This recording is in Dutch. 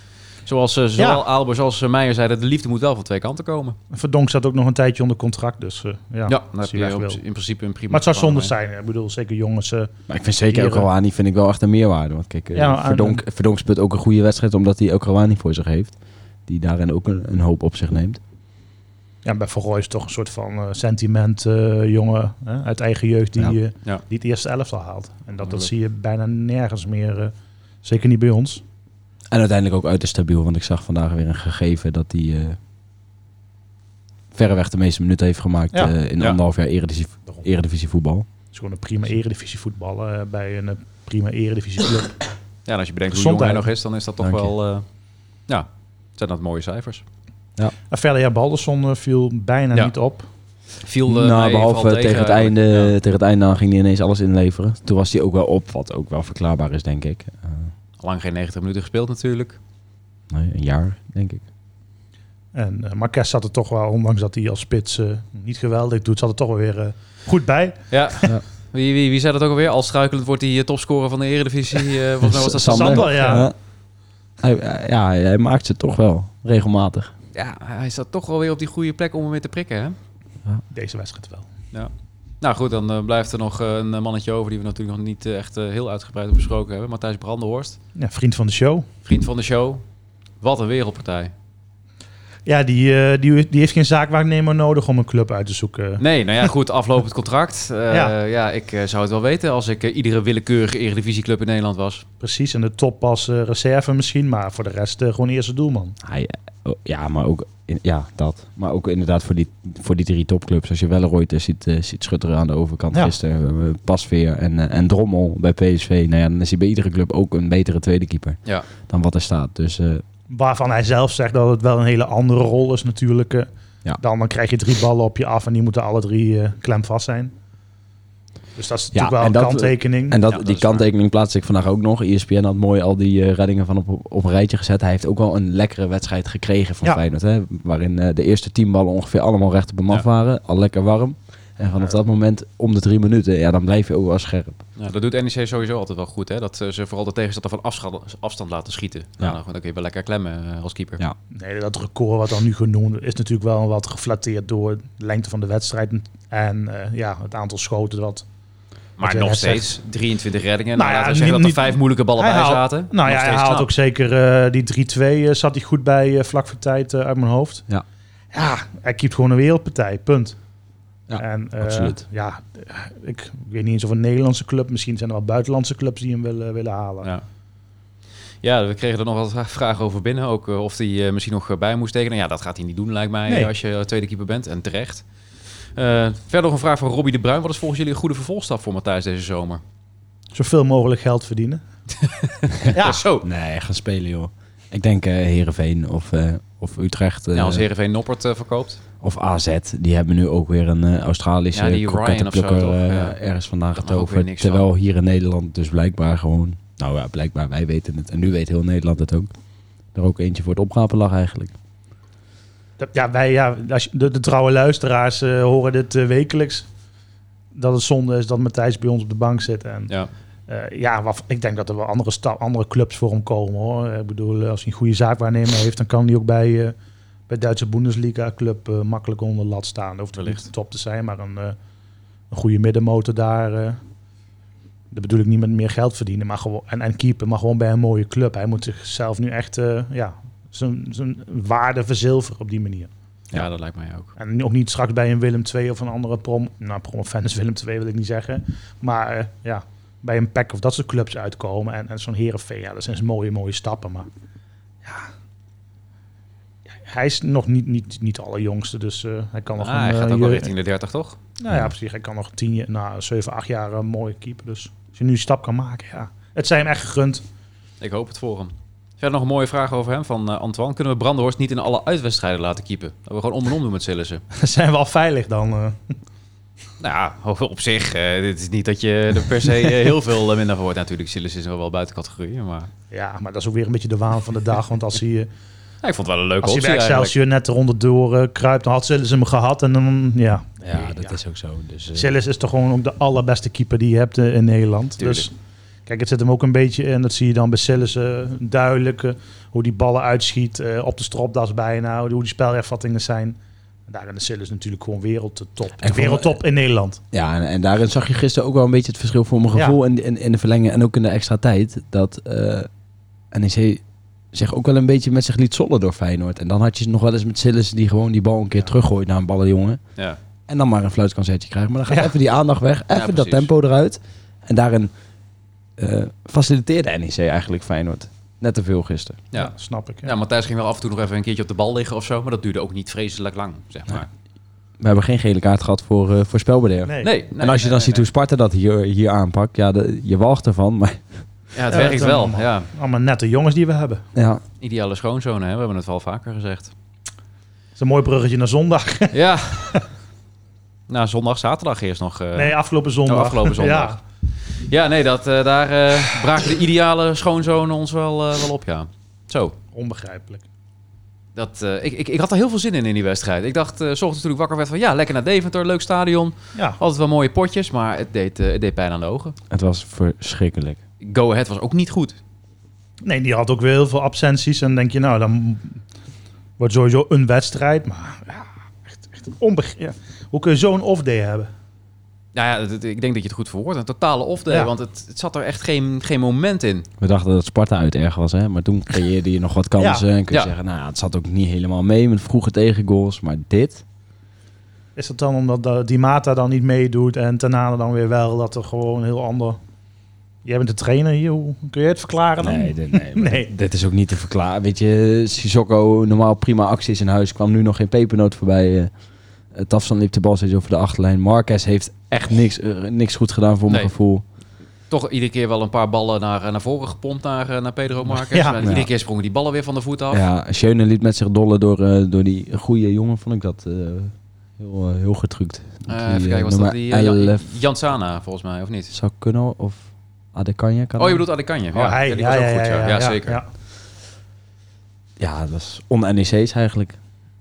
Zoals eh, zowel Ja. Aalbers als eh, Meijer zeiden, de liefde moet wel van twee kanten komen. Verdonk zat ook nog een tijdje onder contract, dus eh, ja. Ja, als dan heb hij je weg op- wil. in principe een prima... Maar het zou zonde plan, hè. zijn. Ik bedoel, zeker jongens. eh, Maar ik vind zeker Hier, eh, Rouhani vind ik wel echt een meerwaarde. Want kijk, eh, Ja, en- Verdonk, Verdonk speelt ook een goede wedstrijd omdat hij ook Rouhani voor zich heeft. Die daarin ook een, een hoop op zich neemt. Ja, bij Van Rooij is toch een soort van eh, sentiment eh, jongen hè, uit eigen jeugd die, Ja. eh, Ja. die het eerste elftal haalt. En dat, dat Tuurlijk. zie je bijna nergens meer. eh, zeker niet bij ons. En uiteindelijk ook uiterst stabiel, want ik zag vandaag weer een gegeven dat hij eh, verreweg de meeste minuten heeft gemaakt Ja. eh, in Ja. anderhalf jaar eredivisie, eredivisie voetbal. Het is gewoon een prima eredivisie voetballen eh, bij een eh, prima eredivisie club. Ja, en als je bedenkt hoe jong Gezondheid. hij nog is, dan is dat toch Dank je. wel... eh, ja, zijn dat mooie cijfers. en verder, ja, Balderson eh, viel bijna Ja. niet op. Viel eh, mij nou, behalve valt tegen, het eigenlijk. einde, eh, Ja. tegen het einde aan ging hij ineens alles inleveren. Toen was hij ook wel op, wat ook wel verklaarbaar is, denk ik. Eh, Lang geen 90 minuten gespeeld natuurlijk. nee, een jaar, denk ik. En eh Marquez zat er toch wel, ondanks dat hij als spits eh, niet geweldig doet, zat er toch wel weer eh, goed bij. Ja. Ja. Wie, wie, wie zei dat ook alweer? Al struikelend wordt hij eh, topscorer van de Eredivisie. eh, volgens mij was dat Sa- Dus Sander. Sander, ja. Hij, eh, ja, hij maakt ze toch wel, regelmatig. Ja, hij staat toch wel weer op die goede plek om hem weer te prikken, hè? Deze wedstrijd wel. Nou goed, dan eh, blijft er nog eh, een mannetje over die we natuurlijk nog niet eh, echt eh, heel uitgebreid hebben besproken hebben. Matthijs Brandenhorst, Ja, vriend van de show. vriend van de show. Wat een wereldpartij. Ja, die, eh, die, die heeft geen zaakwaarnemer nodig om een club uit te zoeken. Nee, nou ja, goed, aflopend contract. Eh, ja. Ja. ik eh, zou het wel weten als ik eh, iedere willekeurige Eredivisieclub in Nederland was. Precies, en de top als eh, reserve misschien, maar voor de rest eh, gewoon eerste doelman. Hij, eh, oh, ja, maar ook, in- ja, dat. Maar ook inderdaad voor die, voor die drie topclubs. Als je Welleroyter ziet, eh, ziet schutteren aan de overkant Ja. gisteren. eh, Pasveer en, eh, en Drommel bij PSV. Nou ja, dan is hij bij iedere club ook een betere tweede keeper Ja. dan wat er staat. Dus eh, Waarvan hij zelf zegt dat het wel een hele andere rol is natuurlijk. eh. Ja. Dan, dan krijg je drie ballen op je af en die moeten alle drie eh, klemvast zijn. Dus dat is Ja, natuurlijk wel en een dat- eh, kanttekening. En dat, Ja, dat die is waar. kanttekening plaatste ik vandaag ook nog. E ESPN had mooi al die eh, reddingen van op, op een rijtje gezet. Hij heeft ook wel een lekkere wedstrijd gekregen van Ja. Feyenoord. Hè? Waarin eh, de eerste tien ballen ongeveer allemaal recht op hem af Ja. waren. Al lekker warm. En vanaf dat moment om de drie minuten, ja, dan blijf je ook wel scherp. Nou, dat doet NEC sowieso altijd wel goed, hè? Dat eh, ze vooral de tegenstander van afscha- afstand laten schieten. Nou, dan kun je wel lekker klemmen eh, als keeper. Ja. Nee, dat record wat dan nu genoemd is natuurlijk wel wat geflatteerd door de lengte van de wedstrijd. En eh, ja, het aantal schoten wat... Maar jij nog net steeds 23 reddingen. Nou Nou, laten ja, we zeggen niet- dat er niet- vijf moeilijke ballen Hij bij haalt- zaten. Nou Nog ja, hij steeds haalt knap. ook zeker eh, die 3-2 eh, zat hij goed bij eh, vlak voor tijd eh, uit mijn hoofd. Ja. ja, hij keept gewoon een wereldpartij, punt. Ja, en, eh, absoluut. Ja, eh, ik weet niet eens of een Nederlandse club, misschien zijn er wel buitenlandse clubs die hem willen, eh, willen halen. Ja. Ja, we kregen er nog wat vra- vragen over binnen. Ook eh, of hij eh, misschien nog eh, bij moest tekenen. Ja, dat gaat hij niet doen, lijkt mij, Nee. als je eh, tweede keeper bent. En terecht. Eh, verder nog een vraag van Robbie de Bruin. Wat is volgens jullie een goede vervolgstap voor Matthijs deze zomer? Zoveel mogelijk geld verdienen. Ja, zo. Nee, gaan spelen joh. Ik denk eh Herenveen of, eh, of Utrecht eh, Ja, Nou, als Heerenveen Noppert eh, verkoopt. of AZ. Die hebben nu ook weer een eh, Australische Ja, ja, die Ryan of zo, toch? Ja. ergens vandaan Kan er ook weer getoverd. niks van. Terwijl hier in Nederland dus blijkbaar gewoon... Nou ja, blijkbaar, wij weten het. En nu weet heel Nederland het ook. Er ook eentje voor het oprapen lag eigenlijk. Dat- Ja, wij, ja als je- de, de trouwe luisteraars eh, horen dit eh, wekelijks. Dat het zonde is dat Matthijs bij ons op de bank zit. En Ja. Eh, ja, wat, ik denk dat er wel andere, sta- andere clubs voor hem komen hoor. Ik bedoel, eh, als hij een goede zaakwaarnemer heeft, dan kan hij ook bij, eh, bij Duitse Bundesliga club eh, makkelijk onder de lat staan. Hoeft er Wellicht. niet top te zijn, maar een, eh, een goede middenmotor daar. eh dat bedoel ik niet met meer geld verdienen, maar gewoon, en, en keeper, maar gewoon bij een mooie club. Hij moet zichzelf nu echt eh, ja, zijn, zijn waarde verzilveren op die manier. Ja, dat lijkt mij ook. En ook niet straks bij een Willem II of een andere prom. Nou, promovendus Willem II wil ik niet zeggen. Maar eh, ja, bij een pack of dat soort clubs uitkomen. En, en zo'n Herenveen, ja, dat zijn dus mooie, mooie stappen. Maar ja, hij is nog niet, niet, niet de allerjongste. Dus eh, hij kan nog Ah, hij een, gaat eh, ook wel je- richting de 30, toch? Nou ja, precies. Hij kan nog tien jaar, nou, zeven, acht jaar een mooie keeper. Dus als je nu een stap kan maken, ja. Het zijn hem echt gegund. Ik hoop het voor hem. Verder nog een mooie vraag over hem van eh, Antoine. Kunnen we Brandenhorst niet in alle uitwedstrijden laten keepen? Dat we gewoon om en om doen met Sillissen. zijn we al veilig dan. eh. Nou ja, op- op zich. eh dit is niet dat je er per se eh, heel veel eh, minder van wordt. Natuurlijk, Silas is wel wel buiten categorie. Maar Ja, maar dat is ook weer een beetje de waan van de dag. Want als hij... eh, Ja, ik vond het wel een leuke Als hij optie bij Excelsior net eronder door eh, kruipt, dan had Sillis hem gehad. En dan, ja. Ja, dat is ook zo. Dus, eh, Sillis is toch gewoon ook de allerbeste keeper die je hebt eh, in Nederland. Tuurlijk. Dus kijk, het zit hem ook een beetje in. Dat zie je dan bij Sillis eh, duidelijk. eh, hoe die ballen uitschiet, eh, op de stropdas bijna. Hoe die spelervattingen zijn. Daarin is Sillis natuurlijk gewoon wereldtop. En voor- Wereldtop in Nederland. Ja, en, en daarin zag je gisteren ook wel een beetje het verschil voor mijn Ja. gevoel in, in, in de verlenging en ook in de extra tijd. Dat eh NEC zich ook wel een beetje met zich liet zollen door Feyenoord. En dan had je nog wel eens met Sillissen die gewoon die bal een keer teruggooit naar een ballenjongen. Ja. En dan maar een fluitkansetje krijgen. Maar dan gaat Ja. even die aandacht weg, even dat precies. tempo eruit. En daarin eh, faciliteerde NEC eigenlijk Feyenoord. Net te veel gisteren. Ja. snap ik. Ja. Ja, Matthijs ging wel af en toe nog even een keertje op de bal liggen of zo. Maar dat duurde ook niet vreselijk lang, zeg maar. We hebben geen gele kaart gehad voor, eh voor spelbederf. nee. Nee. en als je dan ziet hoe Sparta dat hier, hier aanpakt, ja, de- je walgt ervan. Maar hoe... Ja, het Ja, werkt dat wel. allemaal. Ja. Allemaal nette jongens die we hebben. ja, Ideale schoonzone, hè? we hebben het wel vaker gezegd. Dat is een mooi bruggetje naar zondag. ja. Nou, zondag, zaterdag eerst nog. eh. nee, afgelopen zondag. oh, afgelopen zondag. ja. Ja, nee, dat, eh, daar eh, braken de ideale schoonzonen ons wel, eh, wel op, ja. Zo. Onbegrijpelijk. Dat, eh, ik, ik, ik had er heel veel zin in in die wedstrijd. Ik dacht, eh, s ochtends toen ik wakker werd van ja, lekker naar Deventer, leuk stadion. Ja. Altijd wel mooie potjes, maar het deed, eh, het deed pijn aan de ogen. het was verschrikkelijk. Go Ahead was ook niet goed. Nee, die had ook weer heel veel absenties. En dan denk je, nou, dan wordt sowieso een wedstrijd. Maar ja, echt, echt onbegrijpelijk. Hoe kun je zo'n off-day hebben? Nou ja, dat- ik denk dat je het goed verwoordt. Een totale off day, Ja. want het, het zat er echt geen, geen moment in. We dachten dat Sparta uit erg was, hè? maar toen creëerde je nog wat kansen. En kun je Ja. zeggen, nou, ja, het zat ook niet helemaal mee met vroege tegengoals. Maar dit, Is dat dan omdat eh, die Mata dan niet meedoet en Tanane dan weer wel? Dat er gewoon een heel ander... Jij bent de trainer hier, hoe kun je het verklaren dan? nee, dit, nee, maar Nee. dit- dit is ook niet te verklaren. Weet je, Sissoko, normaal prima acties in huis, kwam nu nog geen pepernoot voorbij. eh. Eh, Tafsan liep de bal steeds over de achterlijn. Marquez heeft echt niks, eh, niks goed gedaan voor mijn Nee. gevoel. Toch iedere keer wel een paar ballen naar, naar voren gepompt naar, eh, naar Pedro Marquez. Ja. Maar iedere Ja. keer sprongen die ballen weer van de voet af. Ja, Schöne liet met zich dollen door, eh, door die goede jongen, vond ik dat eh, heel, eh, heel gedrukt. Eh, Die, even eh, kijken, was dat nummer die eh, Jan- 11 Jansana volgens mij, of niet? zou kunnen of Adekanje kan. Oh, je bedoelt Adekanje. Oh, hij. ja, Ja, die was ja, ook ja, goed, ja. ja, Ja, zeker. Ja, Ja, dat is on-NEC's eigenlijk.